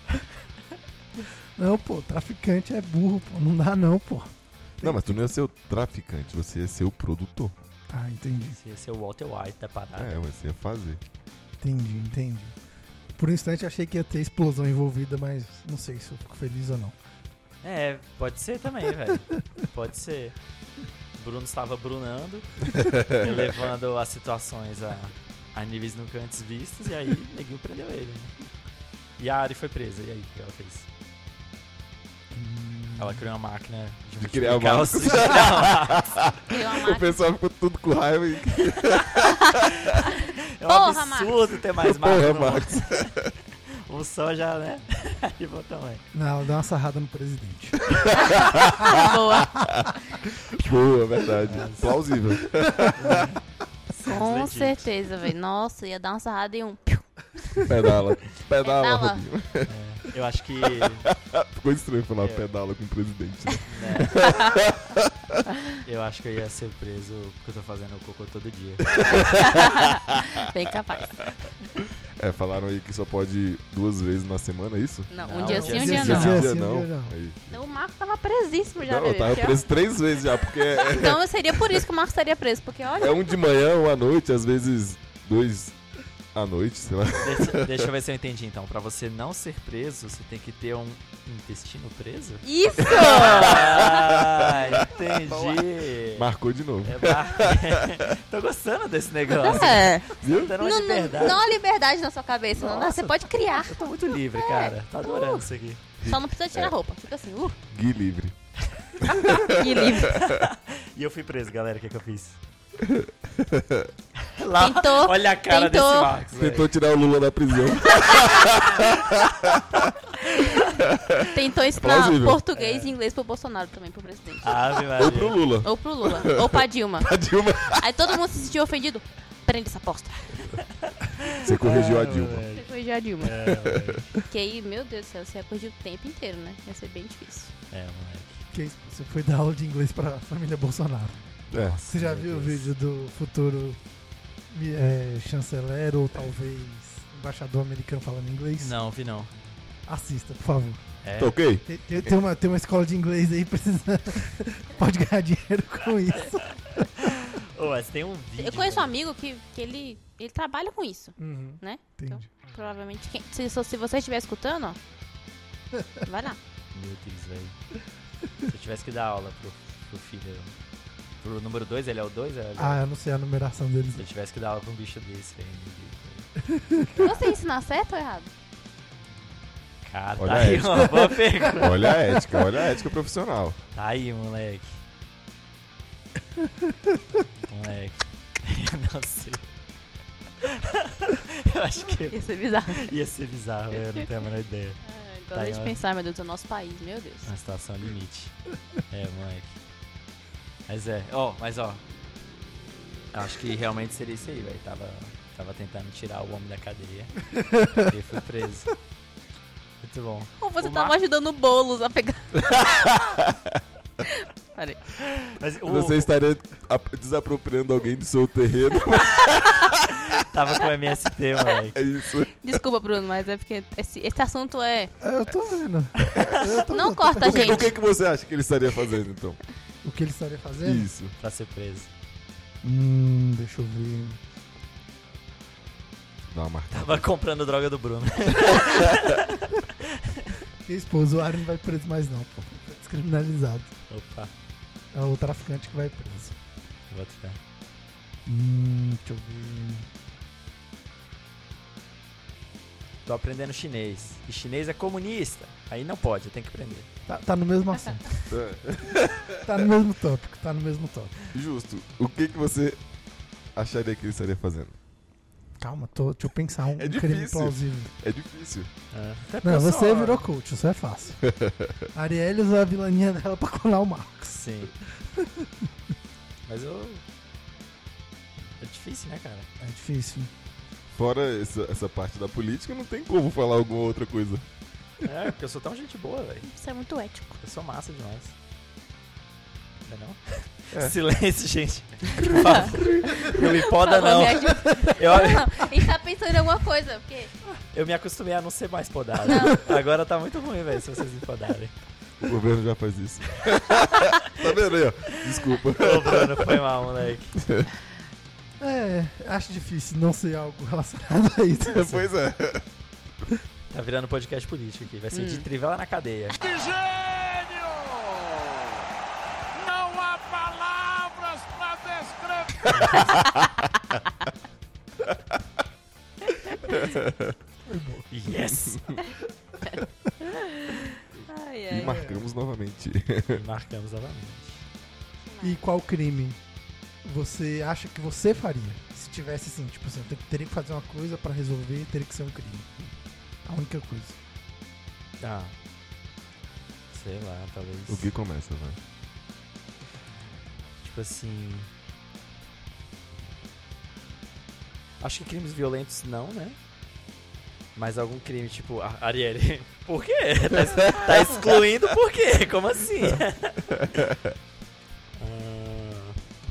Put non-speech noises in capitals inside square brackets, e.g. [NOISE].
Não, pô, traficante é burro, pô. Não dá, não, pô. Não, mas tu não ia ser o traficante, você ia ser o produtor. Tá, entendi. Esse é o Walter White da parada. É, você ia fazer. Entendi, entendi. Por um instante eu achei que ia ter explosão envolvida, mas não sei se eu fico feliz ou não. É, pode ser também, velho. Pode ser. Bruno estava [LAUGHS] brunando, elevando as situações a, a níveis nunca antes vistos, e aí Neguinho prendeu ele. né? E a Ari foi presa, e aí o que ela fez? Hum, Ela criou uma máquina de, um assim. De criar multiplicar uma- os- de criar uma- Criou uma O máquina. pessoal ficou tudo com raiva e É um Porra, absurdo ter mais máquina. porra, no Max. mundo. [LAUGHS] Um só já, né? [LAUGHS] E bom tamanho. Não, dá uma sarrada no [LAUGHS] presidente. Ah, Boa. Boa, verdade. Plausível. Com certeza, velho. Nossa, ia dar uma sarrada e um. piu. Pedala. Pedala, Pedala. Robinho. É, Eu acho que. né? [LAUGHS] Ficou estranho falar É. pedala com o presidente. Né? né, eu acho que eu ia ser preso porque eu tô fazendo cocô todo dia. Bem capaz. É, falaram aí que só pode duas vezes na semana, é isso? Não, Não, um dia sim, um sim, dia um não. dia sim, um dia não. Aí. O Marco tava presíssimo já, Não, eu bebê. tava porque, ó. preso três vezes já, porque é, Então seria por isso que o Marco estaria preso, porque olha. é um de manhã, um à noite, às vezes dois à noite, sei lá. Deixa, deixa eu ver se eu entendi então. Pra você não ser preso, você tem que ter um intestino preso? Isso! Ah, entendi. Marcou de novo. É mar- [LAUGHS] Tô gostando desse negócio. É. Viu? Tá dando Não, uma não, liberdade. não há liberdade na sua cabeça, não dá. Nossa. Você pode criar. É, Eu tô muito livre, cara. É. Tá adorando isso aqui. Só não precisa tirar a roupa. Fica assim, uh, Gui livre. que livre. [LAUGHS] E eu fui preso, galera. O que, que eu fiz? Lá, Tentou, olha a cara desse tentou. Marcos. velho. Tentou tirar o Lula da prisão. [LAUGHS] Tentou ensinar Plausível. português É. e inglês pro Bolsonaro também, pro presidente. Ave Ou pro Maria. Lula. Ou pro Lula. Ou pra Dilma. A Dilma. Aí todo mundo se sentiu ofendido. Prende essa aposta. Você Ah, corrigiu a Dilma. velho. Foi já a Dilma. É, moleque. Porque aí, meu Deus do céu, você ia corrigir o tempo inteiro, né? Ia ser bem difícil. É, moleque. Que isso, você foi dar aula de inglês pra família Bolsonaro. É. Você já Meu viu o Deus. vídeo do futuro mi- é, chanceler ou talvez embaixador americano falando inglês? Não, vi não. Assista, por favor. É. Tá ok? Tem, tem- tem uma, tem uma escola de inglês aí precisando. [LAUGHS] Pode ganhar dinheiro com isso. Ô, mas tem um vídeo. Eu conheço um velho. amigo que, que ele, ele trabalha com isso, Uhum, né? entendi. Provavelmente. Quem, se, se você estiver escutando, ó. Vai lá. Meu Deus, velho. Se eu tivesse que dar aula pro, pro filho. Pro número 2, ele é o 2? Ah, é. eu não sei a numeração deles. Se eu tivesse que dar aula pra um bicho desse, velho. meu Deus, Você ensina certo ou [LAUGHS] é errado? velho. Cara, Olha tá aí isso. uma boa pergunta. Olha a ética, olha a ética profissional. Tá aí, moleque. Moleque. [LAUGHS] Eu não sei. Eu acho que Ia ser é bizarro. ia ser bizarro, velho. Eu não tenho a menor ideia. Agora a Tá, Ah, gente eu- então pensar, meu Deus, do nosso país, meu Deus. Uma situação limite. [LAUGHS] É, moleque. Mas é, ó, mas ó. Eu Acho que realmente seria isso aí, velho. Tava, tava tentando tirar o homem da [LAUGHS] cadeia. e fui preso. Muito bom. Ou você tá O tava Mar- ajudando o Boulos [LAUGHS] a pegar. Peraí. Mas o, Você estaria ap- desapropriando alguém do seu terreno. [LAUGHS] [LAUGHS] tava com MST, moleque. É isso. Desculpa, Bruno, mas é porque esse, esse assunto é. Tá É, Eu tô [LAUGHS] vendo. Não corta, O que, o Tá, gente. que que você acha que ele estaria fazendo, então? O que ele estaria fazendo? Isso. Pra ser preso. Hum, deixa eu ver. Dá uma marcada. Tava comprando droga do Bruno. Porque pô, o usuário não vai preso mais não, pô. Foi Descriminalizado. Opa, É o traficante que vai preso. vou ficar. Hum, deixa eu ver. Tô aprendendo chinês. E chinês é comunista. Aí não pode, eu tenho que aprender. Tá, tá no mesmo assunto. É, Tá no mesmo tópico, tá no mesmo tópico. Justo. O que que você acharia que ele estaria fazendo? Calma, tô, deixa eu pensar um É crime difícil. plausível. É difícil. Até porque Não, eu sou- você virou coach, isso é fácil. A Arielle usa a vilania dela pra colar o Marcos. Sim. [LAUGHS] Mas eu. É difícil, né, cara? É difícil. Fora essa, essa parte da política, não tem como falar alguma outra coisa. É, porque eu sou tão gente boa, velho. Isso é muito ético. Eu sou massa demais. Não é não? [LAUGHS] É. Silêncio, gente. Por favor. Não me poda, Por favor, não. me ajuda. Eu, A gente tá pensando em alguma coisa, porque. eu me acostumei a não ser mais podado. Agora tá muito ruim, velho, se vocês me podarem. O governo já faz isso. [LAUGHS] tá vendo aí, ó? Desculpa. Ô, Bruno, foi mal, moleque. É, acho difícil não ser algo relacionado a isso. [LAUGHS] pois é. Tá virando podcast político aqui. Vai ser de trivela na cadeia. Não há palavras pra descrever. [LAUGHS] Yes! Ai, E ai. marcamos novamente. [LAUGHS] E marcamos novamente. E qual crime você acha que você faria? Se tivesse assim, tipo assim, eu teria que fazer uma coisa pra resolver, teria que ser um crime. A única coisa. Ah. Sei lá, talvez. O que começa, vai? Tipo assim. Acho que crimes violentos não, né? Mas algum crime, tipo, a- Arielle. [LAUGHS] Por quê? Tá, es- tá excluindo por quê? [LAUGHS] Como assim? Ah,